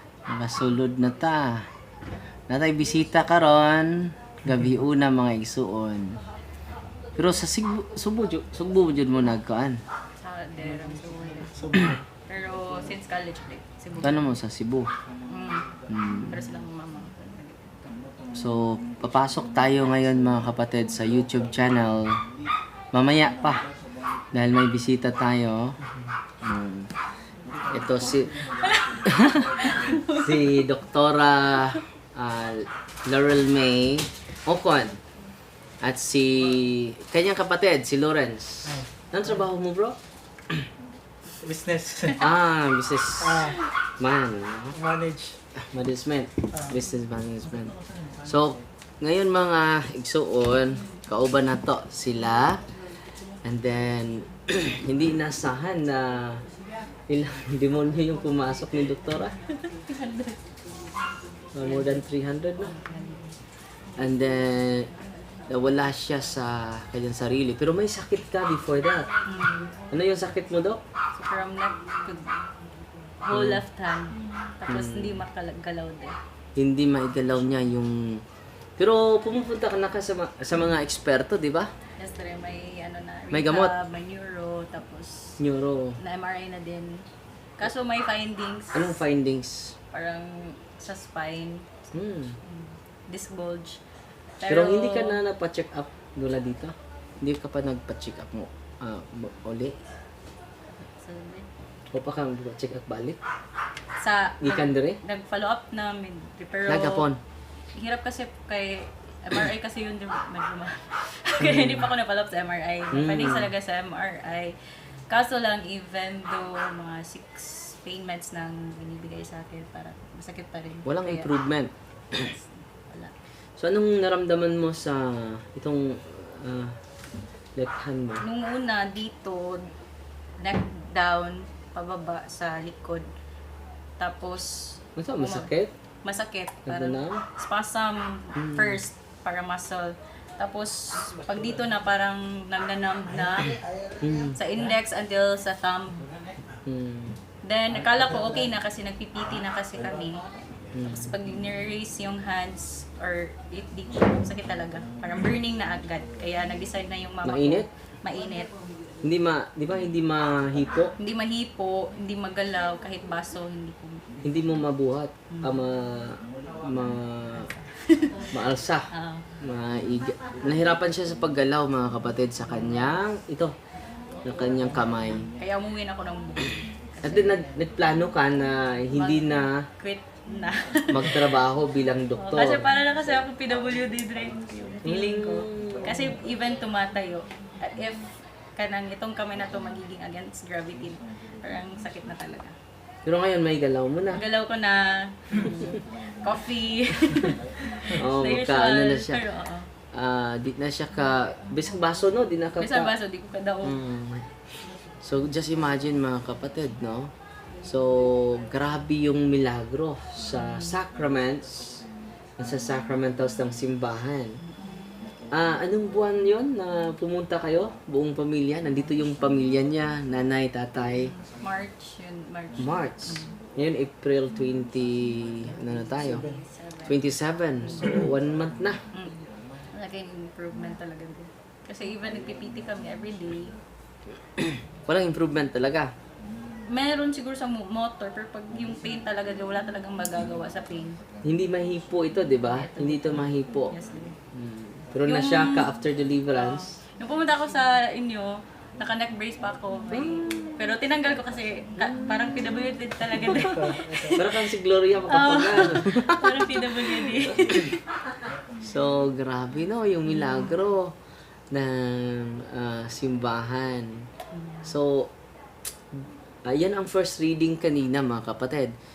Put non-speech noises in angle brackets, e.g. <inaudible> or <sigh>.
Nakasulod na ta. Natay bisita karon gabi una mga igsuon. Pero sa Cebu, Subo, Subo jud mo nagkaan. Sa Derang Subo. Pero since college, like, Cebu. Kano mo sa Cebu? Mm. Hmm. Pero silang mama. So, papasok tayo ngayon mga kapatid sa YouTube channel. Mamaya pa. Dahil may bisita tayo. Hmm. Ito si... <laughs> si Doktora ah, Laurel May Ocon. At si kanyang kapatid, si Lawrence. Anong trabaho mo bro? <coughs> Business. Ah, business ah, man. manage. management. Business management. So, ngayon mga igsuon, kauban na to sila. And then, <clears throat> hindi inasahan na ilang <laughs> demonyo yung pumasok ni Doktora. <laughs> Uh, more than 300 na. And then, nawala siya sa kanyang sarili. Pero may sakit ka before that. Ano yung sakit mo, Dok? So from neck to whole left hand. Tapos hindi makagalaw din. hindi maigalaw niya yung pero pumupunta ka na ka sa, ma- sa mga eksperto, di ba? Yes, may ano na. May rehab, gamot. May neuro. Tapos Neuro. na MRI na din. Kaso may findings. Anong findings? Parang sa spine. Hmm. Disc bulge. Pero, hindi ka na nagpa-check up mula dito? Hindi ka pa nagpa-check up mo ah, mo- uli? Sabi. O pa ka nagpa-check up balik? Sa Gikan dire? nag-follow up namin. Pero Nagapon? hirap kasi kay MRI kasi yun yung medyo ma- <laughs> Kaya hindi pa ako napalap sa MRI. Mm. Pwedeng talaga sa MRI. Kaso lang, even though mga six pain meds nang binibigay sa akin, para masakit pa rin. Walang Kaya, improvement. Wala. So, anong naramdaman mo sa itong ah, left hand mo? Nung una, dito, neck down, pababa sa likod. Tapos, Ano sa masakit? masakit. Parang Nagdunam? spasm first para muscle. Tapos, pag dito na parang nagnanumb na Hmm. sa index until sa thumb. Hmm. Then, akala ko okay na kasi nagpipiti na kasi kami. Tapos pag niraise yung hands or it dito, sakit talaga. Parang burning na agad. Kaya nag-decide na yung mama Mainit? ko. Mainit? Hindi ma, di ba hindi mahipo? Hindi mahipo, hindi magalaw, kahit baso, hindi ko. Hindi mo mabuhat. Ah, ma, ma, <laughs> maalsa. Ah, Maiga. Nahirapan siya sa paggalaw mga kapatid sa kanyang, ito, sa kanyang kamay. kaya umuwi ako ng buko. At then nag, nagplano ka na hindi na Quit na. <laughs> magtrabaho bilang doktor. kasi para na kasi ako PWD drain yung feeling ko. Mm. Kasi even tumatayo, at if kanang itong kamay na to magiging against gravity, parang sakit na talaga. Pero ngayon may galaw mo na. Galaw ko na <laughs> coffee. <laughs> Oo, the ano na usual. siya. Pero oo. Ah, di na siya ka, bisag baso no, di na ka pa- baso, di ko kadao. Mm. So, just imagine mga kapatid, no? So, grabe yung milagro sa sacraments sa sacramentals ng simbahan. Ah, anong buwan yon na pumunta kayo? Buong pamilya? Nandito yung pamilya niya, nanay, tatay. March, yun, March. March. Ngayon, April 20, ano na tayo? 27. So, one month na. Mm. Malaking improvement talaga din. Kasi even nagpipiti kami everyday, <coughs> Walang improvement talaga. meron siguro sa mo- motor, pero pag yung pain talaga, wala talagang magagawa sa pain. Hindi mahipo ito, di ba? Hindi ito mahipo. Yes, din. Hmm. Pero nasya ka after deliverance. Nung pumunta ako sa inyo, naka-neck brace pa ako. Pero tinanggal ko kasi ka- parang PWD talaga din. <laughs> Pero kang si Gloria makapagal. <laughs> parang PWD. <laughs> so, grabe no, yung milagro ng ah, simbahan. So, ayan ang first reading kanina mga kapatid.